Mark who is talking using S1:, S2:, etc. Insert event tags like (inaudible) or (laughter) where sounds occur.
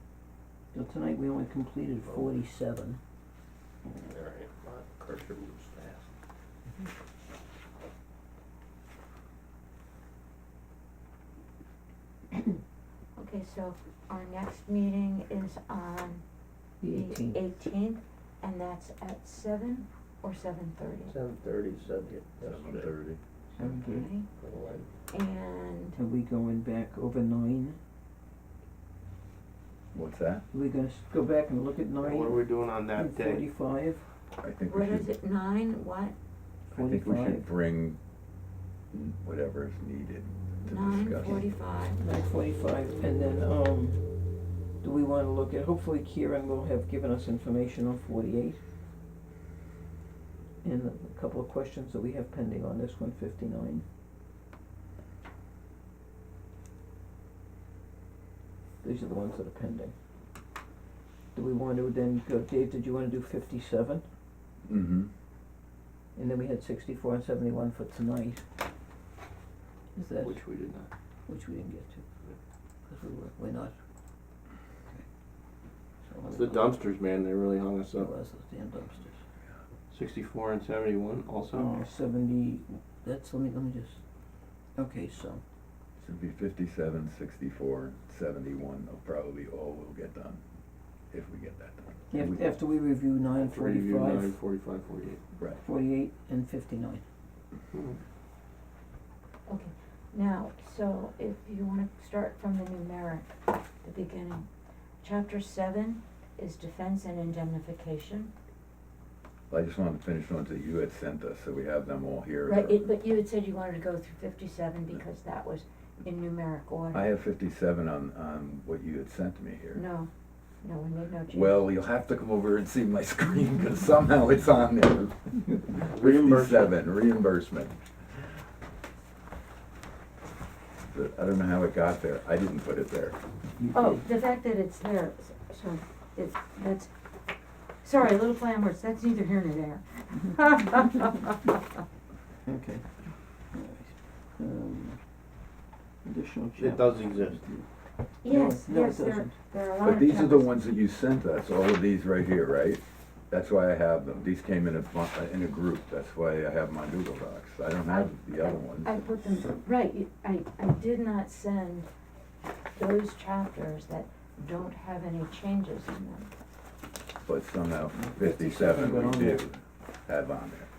S1: So tonight we only completed forty-seven.
S2: Alright, my cursor moves fast.
S3: Okay, so our next meeting is on
S1: The
S3: the
S1: 18th.
S3: eighteenth, and that's at seven or seven thirty?
S2: Seven thirty subject.
S4: seven thirty.
S1: Sound good?
S3: And,
S1: Are we going back over nine?
S4: What's that?
S1: Are we gonna s- go back and look at
S2: And what are
S1: nine
S2: we doing on that
S1: and
S2: day?
S1: forty-five?
S4: I think we
S3: what is
S4: should,
S3: it, nine, what,
S4: I think we should
S1: 45.
S4: bring whatever is needed to
S3: nine
S4: discuss.
S3: forty-five?
S1: Nine forty-five, and then, um, do we wanna look at, hopefully Kieran will have given us information on forty-eight. And a couple of questions that we have pending on this one, fifty-nine. These are the ones that are pending. Do we want to then go, Dave, did you wanna do fifty-seven?
S4: Mm-hmm,
S1: And then we had sixty-four and seventy-one for tonight. Is that,
S2: Which we did not.
S1: which we didn't get to, cause we were, we're not. Okay. So let
S2: It's
S1: me
S2: the
S1: go-
S2: dumpsters, man, they really hung us
S1: It
S2: up.
S1: was those damn dumpsters.
S2: Sixty-four and seventy-one also?
S1: Uh, seventy, that's, let me, let me just, okay, so,
S4: should be fifty-seven, sixty-four, seventy-one, will probably all will get done, if we get that done. And
S1: af-
S4: we-
S1: after we review nine
S2: Review nine,
S1: forty-five,
S2: forty-five, forty-eight.
S4: Right,
S1: forty-eight, and fifty-nine.
S2: Hmm.
S3: Okay, now, so if you wanna start from the numeric, the beginning. Chapter seven is defense and indemnification,
S4: I just wanted to finish ones that you had sent us, so we have them all here.
S3: right, it, but you had said you wanted to go through fifty-seven because that was in numeric order.
S4: I have fifty-seven on, on what you had sent me here.
S3: No, no, we made no change.
S4: Well, you'll have to come over and see my (laughs) screen, cause somehow it's
S1: (laughs)
S4: on there.
S2: Reimbursement.
S4: Fifty-seven, reimbursement. But I don't know how it got there, I didn't put it there.
S1: You-
S3: Oh, the fact that it's there, s- so, it's, that's, sorry, little play on words, that's neither here nor there.
S1: Okay. Alright. Um, Additional chapter.
S2: It does exist.
S3: (laughs) Yes,
S1: No, no, it
S3: yes, there,
S1: doesn't.
S3: there are a lot of.
S4: But these are the
S3: chapters.
S4: ones that you sent us, all of these right here, right? That's why I have them, these came in a, bu- uh, in a group, that's why I have them on Google Docs, I don't have the other ones.
S3: I put them, right, you- I, I did not send those chapters that don't have any changes in them.
S4: But somehow
S1: 57 got
S4: fifty-seven
S1: on
S4: we
S1: there.
S4: do have on there.